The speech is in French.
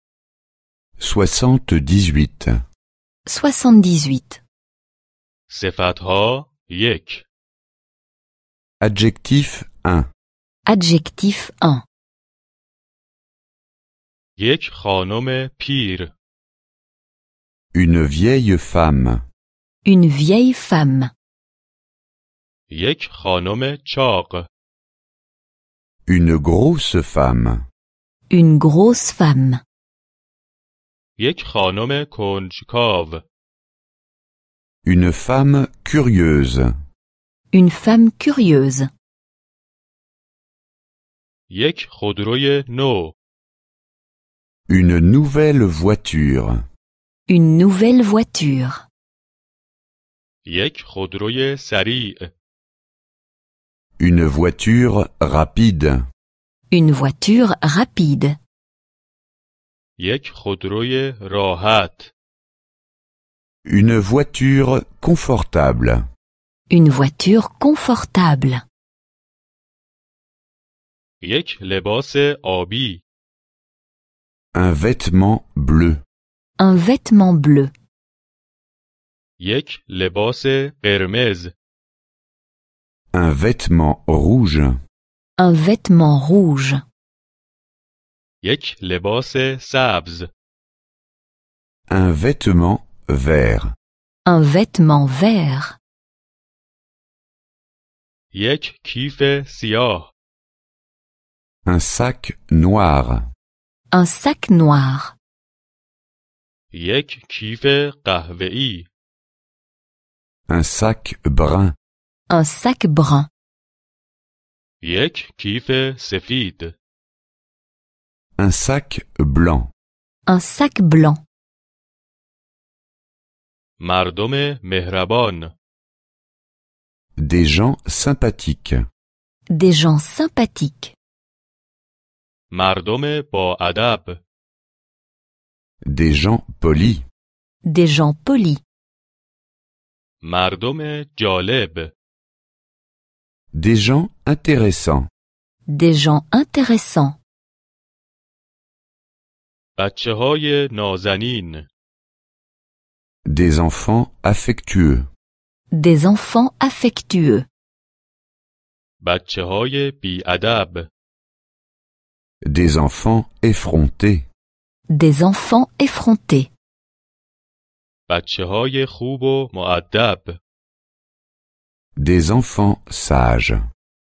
78. 78. صفتها یک Adjectif 1. Adjectif 1. یک خانم پیر Une vieille femme. Une vieille femme. یک خانم چاق Une grosse femme. Une grosse femme. یک خانم کنجکاو Une femme curieuse. Une femme curieuse. یک خودروی نو Une nouvelle voiture. Une nouvelle voiture. یک خودروی سریع Une voiture rapide. Une voiture rapide. یک خودروی راحت Une voiture confortable. Une voiture confortable. یک لباس آبی Un vêtement bleu. Un vêtement bleu. یک لباس قرمز Un vêtement rouge. Un vêtement rouge. یک لباس سبز Un vêtement vert. Un vêtement vert. یک کیف سیاه Un sac noir. Un sac noir. یک کیف قهوه‌ای Un sac brun. Un sac brun. یک کیف سفید Un sac blanc. Un sac blanc. مردم مهربان Des gens sympathiques. Des gens sympathiques. مردم با ادب Des gens polis. Des gens polis. مردم جالب Des gens intéressants. Des gens intéressants. بچه های نازنین Des enfants affectueux. Des enfants affectueux. بچه های بی ادب Des enfants effrontés. Des enfants effrontés. بچه های خوب و معدب Des enfants sages.